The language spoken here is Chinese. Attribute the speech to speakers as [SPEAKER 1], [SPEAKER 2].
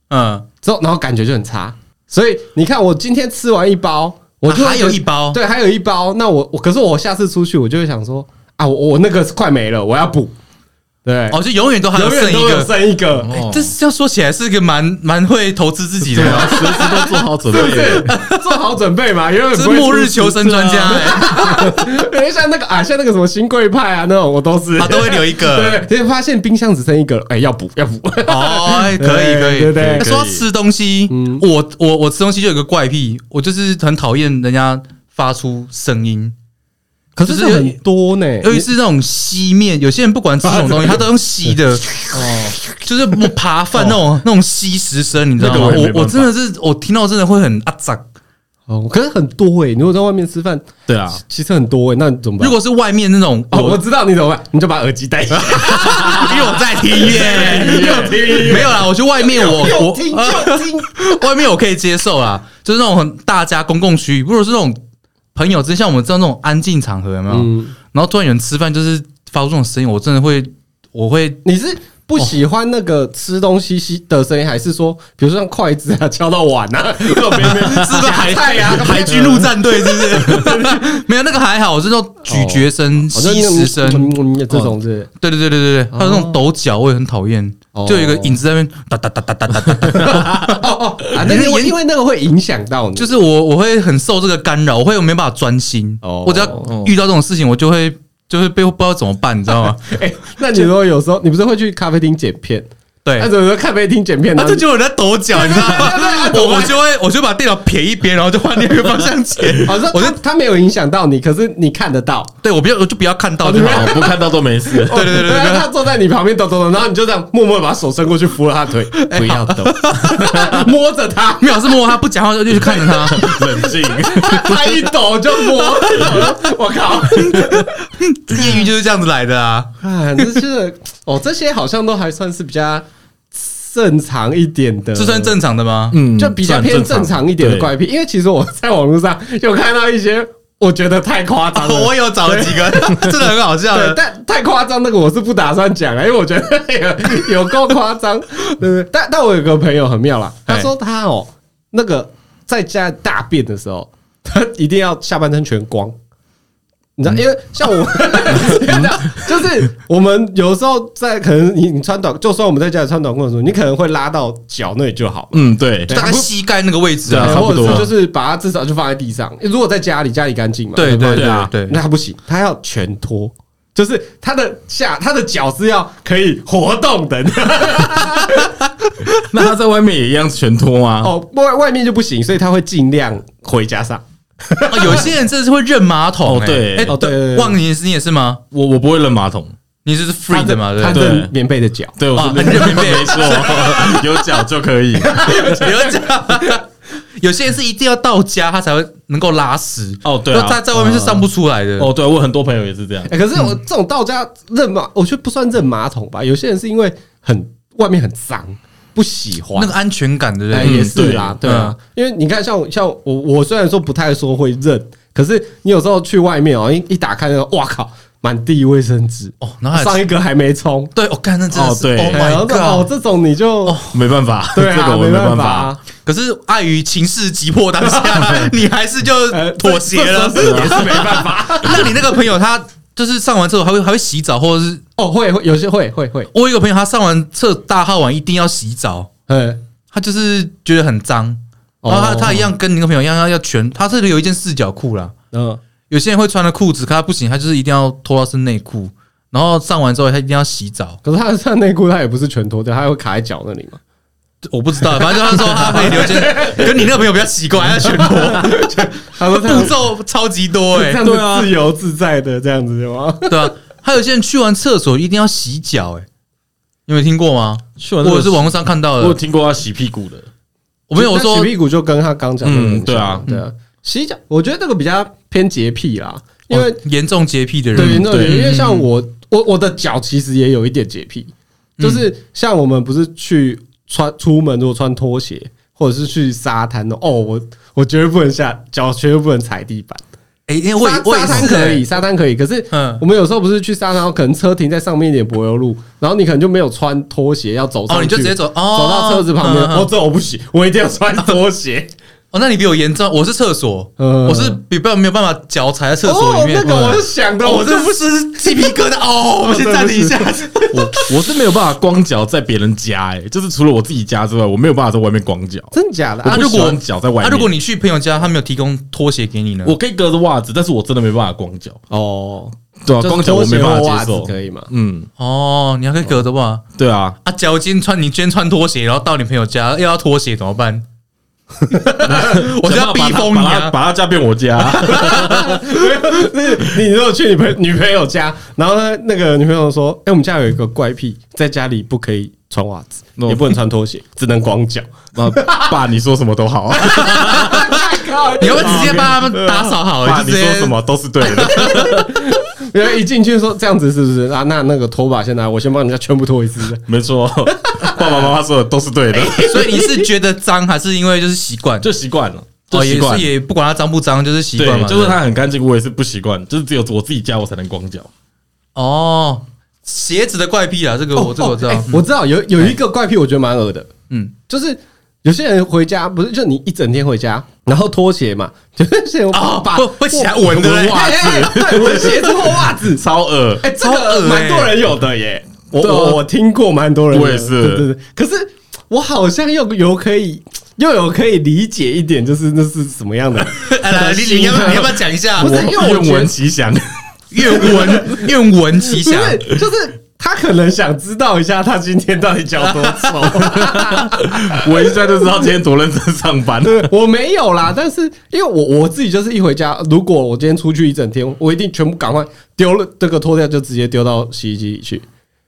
[SPEAKER 1] 嗯，
[SPEAKER 2] 之后然后感觉就很差。所以你看，我今天吃完一包，我就会
[SPEAKER 1] 啊还有
[SPEAKER 2] 觉得
[SPEAKER 1] 一包
[SPEAKER 2] 对，还有一包。那我我可是我下次出去，我就会想说啊，我我那个是快没了，我要补。对，
[SPEAKER 1] 哦，就永远都还有
[SPEAKER 2] 永
[SPEAKER 1] 剩
[SPEAKER 2] 远都
[SPEAKER 1] 一
[SPEAKER 2] 有
[SPEAKER 1] 个。
[SPEAKER 2] 剩一个。
[SPEAKER 1] 哎这要说起来是个蛮蛮会投资自己
[SPEAKER 3] 哦对
[SPEAKER 1] 的
[SPEAKER 3] 啊，
[SPEAKER 1] 啊，
[SPEAKER 3] 随时都做好准
[SPEAKER 2] 是不是
[SPEAKER 3] 备。
[SPEAKER 2] 做好准备 嘛？因为
[SPEAKER 1] 这是末日 求生专家
[SPEAKER 3] 啊
[SPEAKER 1] 哎，
[SPEAKER 2] 因为像那个啊，像那个什么新贵派啊那种，我都是
[SPEAKER 1] 他哎都会留一个。
[SPEAKER 3] 啊
[SPEAKER 2] 对，结果发现冰箱只剩一个了，哎，要补要补。
[SPEAKER 1] 哦，哎可以
[SPEAKER 2] 对
[SPEAKER 1] 可以
[SPEAKER 2] 对。对
[SPEAKER 1] 哎说到吃东西，我我我吃东西就有个怪癖，我就是很讨厌人家发出声音。
[SPEAKER 2] 可是
[SPEAKER 1] 就是
[SPEAKER 2] 这很多呢，
[SPEAKER 1] 尤其是那种吸面，有些人不管吃什么东西，他都用吸的，就是我扒饭那种那种吸食声，你知道吗？
[SPEAKER 3] 那个我也没
[SPEAKER 1] 我我
[SPEAKER 3] 办法
[SPEAKER 1] 真的是我听到真的会很阿杂。
[SPEAKER 2] 哦，可是很多哎、你如果在外面吃饭，
[SPEAKER 3] 对啊，
[SPEAKER 2] 其实很多哎、那你怎么办？
[SPEAKER 1] 如果是外面那种，
[SPEAKER 2] 哦，我
[SPEAKER 1] 我
[SPEAKER 2] 知道你怎么办，你就把耳机戴起 来，
[SPEAKER 1] 因为我在听耶，
[SPEAKER 2] 又听音
[SPEAKER 1] 没有啦，我去外面我
[SPEAKER 2] 又
[SPEAKER 1] 我
[SPEAKER 2] 听
[SPEAKER 1] 呃
[SPEAKER 2] 又听，
[SPEAKER 1] 外面我可以接受啦，就是那种很大家公共区域，如果是那种朋友之间，像我们知道那种安静场合有没有？
[SPEAKER 2] 嗯
[SPEAKER 1] 然后突然有人吃饭就是发出这种声音，我真的会我会
[SPEAKER 2] 你是不喜欢那个吃东西吸的声音，还是说，比如说像筷子啊敲到碗啊，这种别人
[SPEAKER 1] 是 不是海
[SPEAKER 2] 夹菜啊
[SPEAKER 1] 海军陆战队是 不是？没有那个还好，我是说咀嚼声、
[SPEAKER 2] 哦就
[SPEAKER 1] 吸食声，
[SPEAKER 2] 嗯嗯嗯这种是
[SPEAKER 1] 对对对对对对，还有那种抖脚，我也很讨厌
[SPEAKER 2] 哦，
[SPEAKER 1] 就有一个影子在那边哒哒哒哒哒哒哒，
[SPEAKER 2] 哦哦啊，那
[SPEAKER 1] 你
[SPEAKER 2] 个
[SPEAKER 1] 的眼
[SPEAKER 2] 因为那个会影响到你，
[SPEAKER 1] 就是我我会很受这个干扰，我会没办法专心，
[SPEAKER 2] 哦
[SPEAKER 1] 我只要遇到这种事情，我就会就会被不知道怎么办，你知道吗？
[SPEAKER 2] 哎，那你如果有时候你不是会去咖啡厅剪片，
[SPEAKER 1] 对
[SPEAKER 2] 那。怎么说咖啡厅剪片呢
[SPEAKER 1] 啊！？这就有人在抖脚，你知道吗？我我就会我就把电脑撇一边，然后就换另一个方向切。
[SPEAKER 2] 好像
[SPEAKER 1] 我就
[SPEAKER 2] 哦他他没有影响到你，可是你看得到。
[SPEAKER 1] 对我不要我就不要看到
[SPEAKER 2] 哦
[SPEAKER 1] 就
[SPEAKER 2] 你
[SPEAKER 1] 好
[SPEAKER 2] 们
[SPEAKER 1] 了。
[SPEAKER 3] 哦，不看到都没事。
[SPEAKER 1] 对对对对
[SPEAKER 2] 啊
[SPEAKER 1] 对
[SPEAKER 2] 他坐在你旁边抖抖抖，然后你就这样默默地把手伸过去扶了他腿， 不要抖，
[SPEAKER 3] 哎
[SPEAKER 2] 摸着他，
[SPEAKER 1] 没有是摸他不讲话就就去看着他，
[SPEAKER 3] 冷静，
[SPEAKER 2] 他一抖就摸，我靠！
[SPEAKER 1] 业余就是这样子来的啊。
[SPEAKER 2] 啊，这是哦，这些好像都还算是比较正常一点的，
[SPEAKER 1] 这算。正常的吗？嗯，
[SPEAKER 3] 嗯
[SPEAKER 2] 就比较偏正常一点的怪癖，因为其实我在网络上有看到一些我觉得太夸张了，
[SPEAKER 1] 我有找了几个， 真的很好笑
[SPEAKER 2] 对，
[SPEAKER 1] 的。
[SPEAKER 2] 但太夸张那个我是不打算讲了，因为我觉得有有 够夸张，对不对？但但我有个朋友很妙啦，他说他哦，那个在家大便的时候，他一定要下半身全光。你知道，因
[SPEAKER 3] 嗯
[SPEAKER 2] 为像 我，就是我们有时候在可能你你穿短，就算我们在家里穿短裤的时候，你可能会拉到脚那里就好了。
[SPEAKER 3] 嗯，对，
[SPEAKER 1] 大概膝盖那个位置
[SPEAKER 3] 对
[SPEAKER 1] 啊
[SPEAKER 3] 啊，差
[SPEAKER 2] 或
[SPEAKER 3] 不
[SPEAKER 2] 者
[SPEAKER 3] 多
[SPEAKER 2] 是就是把它至少就放在地上。如果在家里，家里干净嘛，
[SPEAKER 1] 对对
[SPEAKER 2] 放在
[SPEAKER 1] 对
[SPEAKER 2] 地上
[SPEAKER 1] 对对
[SPEAKER 2] 那他不行，他要全脱，就是他的下他的脚是要可以活动的，
[SPEAKER 3] 那他在外面也一样全脱啊吗？
[SPEAKER 2] 哦， 外外面就不行，所以他会尽量回家上。
[SPEAKER 1] 哦有些人真的是会认马桶。
[SPEAKER 3] 哦
[SPEAKER 1] 哎
[SPEAKER 3] 对
[SPEAKER 1] 哎
[SPEAKER 2] 哦对对对
[SPEAKER 1] 忘你你也是吗？
[SPEAKER 3] 我我不会扔马桶，
[SPEAKER 1] 你就是 free 的嘛？对
[SPEAKER 2] 他
[SPEAKER 1] 不
[SPEAKER 2] 的
[SPEAKER 3] 对
[SPEAKER 2] 棉被的脚，
[SPEAKER 3] 对我
[SPEAKER 1] 啊
[SPEAKER 3] 是扔
[SPEAKER 1] 你扔棉被
[SPEAKER 3] 没错， 有脚就可以。
[SPEAKER 1] 对？有这样，有些人是一定要到家他才会能够拉屎。
[SPEAKER 3] 哦对啊
[SPEAKER 1] 那他在外面是上不出来的。
[SPEAKER 3] 哦，对我很多朋友也是这样。
[SPEAKER 2] 哎，可是
[SPEAKER 1] 嗯
[SPEAKER 2] 我这种到家认马，我觉得不算认马桶吧。有些人是因为很外面很脏，不喜欢
[SPEAKER 1] 那个安全感，对不
[SPEAKER 2] 哎，
[SPEAKER 1] 对？嗯
[SPEAKER 2] 也是啦，对
[SPEAKER 1] 对
[SPEAKER 2] 啊，因为你看像，像我，我虽然说不太说会认，可是你有时候去外面哦，一一打开那个，哇靠，满地卫生纸，
[SPEAKER 1] 哦，然后还
[SPEAKER 2] 上一个还没冲，
[SPEAKER 1] 对，我干，那真的是
[SPEAKER 3] 哦 对
[SPEAKER 1] ，Oh
[SPEAKER 2] 然后
[SPEAKER 1] my
[SPEAKER 2] 这哦，
[SPEAKER 1] god！
[SPEAKER 2] 这种你就
[SPEAKER 3] 没办 法，
[SPEAKER 2] 对
[SPEAKER 3] 这
[SPEAKER 2] 啊，
[SPEAKER 3] 个我
[SPEAKER 2] 没法
[SPEAKER 3] 办法。
[SPEAKER 2] 啊，
[SPEAKER 1] 可是碍于情势急迫 当下，你还是就
[SPEAKER 2] 呃
[SPEAKER 1] 妥 协了。
[SPEAKER 2] 这这也是没办 法。
[SPEAKER 1] 那你那个朋友他就是上完厕所还会还会洗澡，或者是
[SPEAKER 2] 哦，会会有些会会会，
[SPEAKER 1] 我有一个朋友他上完厕大号完一定要洗澡，
[SPEAKER 2] 嗯，
[SPEAKER 1] 他就是觉得很脏，然后他
[SPEAKER 2] 哦
[SPEAKER 1] 他一样跟你那个朋友一样要要全，他这里有一件四角裤啦，
[SPEAKER 2] 嗯，
[SPEAKER 1] 有些人会穿的裤子，可他不行，他就是一定要脱到是内裤，然后上完之后他一定要洗澡。
[SPEAKER 2] 可是他穿内裤，他也不是全脱掉，他会卡在脚那里嘛。
[SPEAKER 1] 我不知道，反正他说他可以留件，跟你那个朋友比较奇怪，他 全脱，
[SPEAKER 2] 他说这样啊
[SPEAKER 1] 步骤超级多哎、
[SPEAKER 2] 这样子自由自在的这样子对吗？
[SPEAKER 1] 对啊，还有些人去完厕所一定要洗脚哎、你有听过吗？
[SPEAKER 3] 去完
[SPEAKER 1] 我
[SPEAKER 3] 啊那个
[SPEAKER 1] 者是网络上看到
[SPEAKER 3] 我有
[SPEAKER 1] 的，
[SPEAKER 3] 听过要洗屁股的，
[SPEAKER 1] 我没有我
[SPEAKER 2] 那
[SPEAKER 1] 说哦
[SPEAKER 2] 洗屁股 就跟他刚讲的
[SPEAKER 3] 嗯
[SPEAKER 2] 很像
[SPEAKER 3] 对啊
[SPEAKER 2] 对啊，洗脚我觉得这个比较偏洁癖啦，因为
[SPEAKER 1] 哦严重洁癖的
[SPEAKER 2] 对
[SPEAKER 1] 人，
[SPEAKER 2] 那
[SPEAKER 3] 对
[SPEAKER 2] 因为
[SPEAKER 1] 嗯
[SPEAKER 2] 像我我我的脚其实也有一点洁癖，
[SPEAKER 1] 嗯
[SPEAKER 2] 就是像我们不是去穿出门如果穿拖鞋或者是去沙滩的哦，我我绝对不能下脚，绝对不能踩地板。
[SPEAKER 1] 哎、因为我也
[SPEAKER 2] 沙
[SPEAKER 1] 我也
[SPEAKER 2] 沙滩
[SPEAKER 1] 是、
[SPEAKER 2] 可以，
[SPEAKER 1] 欸，
[SPEAKER 2] 沙滩可以，可是
[SPEAKER 1] 嗯
[SPEAKER 2] 我们有时候不是去沙滩，可能车停在上面一点柏油路，然后你可能就没有穿拖鞋要走上去，
[SPEAKER 1] 哦你就直接走嗯哦
[SPEAKER 2] 走到车子旁边，
[SPEAKER 1] 嗯嗯
[SPEAKER 2] 哦，这我不行，我一定要穿拖鞋。
[SPEAKER 1] 哦，那你比我严重，我是厕所，
[SPEAKER 2] 嗯
[SPEAKER 1] 我是比较没有办法脚踩在 厕所
[SPEAKER 2] 哦
[SPEAKER 1] 里，面，
[SPEAKER 2] 那个我是想的，
[SPEAKER 1] 哦我
[SPEAKER 2] 我是
[SPEAKER 1] 这不是鸡皮疙瘩 哦，我们先暂停一下，
[SPEAKER 3] 我我是没有办法光脚在别人家，哎，就是除了我自己家之外，我没有办法在外面光脚。
[SPEAKER 2] 真假的
[SPEAKER 3] 我
[SPEAKER 2] 啊？
[SPEAKER 3] 不
[SPEAKER 1] 如
[SPEAKER 3] 喜
[SPEAKER 1] 果
[SPEAKER 3] 欢脚在外
[SPEAKER 1] 啊，
[SPEAKER 3] 面，
[SPEAKER 1] 如果你去朋友家，他没有提供拖鞋给你呢？
[SPEAKER 3] 我可以隔着袜子，但是我真的没办法光脚，
[SPEAKER 2] 哦，
[SPEAKER 3] 对啊，
[SPEAKER 2] 就是
[SPEAKER 3] 光脚我没办法
[SPEAKER 2] 拖
[SPEAKER 3] 接
[SPEAKER 2] 鞋或袜
[SPEAKER 3] 受
[SPEAKER 2] 子。可 以吗？
[SPEAKER 3] 嗯，
[SPEAKER 1] 哦，你还可以隔着吧？
[SPEAKER 3] 对啊，
[SPEAKER 1] 啊，脚今天穿你今天穿拖鞋，然后到你朋友家又要脱鞋怎么 办？我是要逼疯你
[SPEAKER 3] 想办法把他把他
[SPEAKER 1] 啊！
[SPEAKER 3] 把他家变我家，
[SPEAKER 2] 你如果去你朋女朋友家，然后呢，那个女朋友说：“哎、我们家有一个怪癖，在家里不可以穿袜子，
[SPEAKER 3] No
[SPEAKER 2] 也不能穿拖鞋， 只能光脚。
[SPEAKER 3] 那爸你说什么都好啊，
[SPEAKER 1] 你要不要直接帮他们打扫好了？
[SPEAKER 3] 爸
[SPEAKER 1] 就
[SPEAKER 3] 哦你
[SPEAKER 1] 直接
[SPEAKER 3] 说什？么都是对 的。”
[SPEAKER 2] 然后一进去说：“这样子是不是啊？那那个拖把先拿，我先帮你们家全部拖一次。
[SPEAKER 3] 没错，爸爸妈妈说的都是对的，
[SPEAKER 1] 所以你是觉得脏，还是因为就是习惯？
[SPEAKER 3] 就习惯了，就
[SPEAKER 1] 哦，也
[SPEAKER 3] 习
[SPEAKER 1] 是
[SPEAKER 3] 惯。
[SPEAKER 1] 也不管它脏不脏，就是习惯
[SPEAKER 3] 对，
[SPEAKER 1] 嘛。
[SPEAKER 3] 就是
[SPEAKER 1] 对
[SPEAKER 3] 它很干净，我也是不习惯，就是只有我自己家我才能光 脚。
[SPEAKER 1] 哦，鞋子的怪癖啊，这个
[SPEAKER 3] 哦
[SPEAKER 1] 我这个我知道
[SPEAKER 2] 哎。我知道有有一个怪癖，我觉得蛮恶的，
[SPEAKER 1] 嗯，
[SPEAKER 2] 就是有些人回家不是就你一整天回家，然后拖鞋嘛，就是些人
[SPEAKER 1] 哦
[SPEAKER 2] 把
[SPEAKER 1] 会会起来闻的
[SPEAKER 2] 闻袜
[SPEAKER 1] 哎哎
[SPEAKER 2] 子，对，闻鞋子或 袜子。
[SPEAKER 3] 超恶，
[SPEAKER 2] 哎、这
[SPEAKER 1] 超恶
[SPEAKER 2] 个
[SPEAKER 1] 欸
[SPEAKER 2] 蛮多人有的耶。我
[SPEAKER 3] 对啊
[SPEAKER 2] 我我听过蛮多人有的，
[SPEAKER 3] 我也是
[SPEAKER 2] 对对对。可是我好像又有可以又有可以理解一点，就是那是什么样 的？
[SPEAKER 1] 哎来，你你要
[SPEAKER 3] 啊
[SPEAKER 1] 不要你要不要讲一下
[SPEAKER 2] 不是因为我觉得
[SPEAKER 3] 愿闻其 详。
[SPEAKER 1] 愿闻愿闻其
[SPEAKER 2] 不
[SPEAKER 1] 详？
[SPEAKER 2] 是，就是他可能想知道一下他今天到底脚多臭。
[SPEAKER 3] 我一下就知道今天多认真上班。
[SPEAKER 2] 对我没有啦，但是因为我我自己就是一回家，如果我今天出去一整天，我一定全部赶快丢了这个脱掉，就直接丢到洗衣机里去。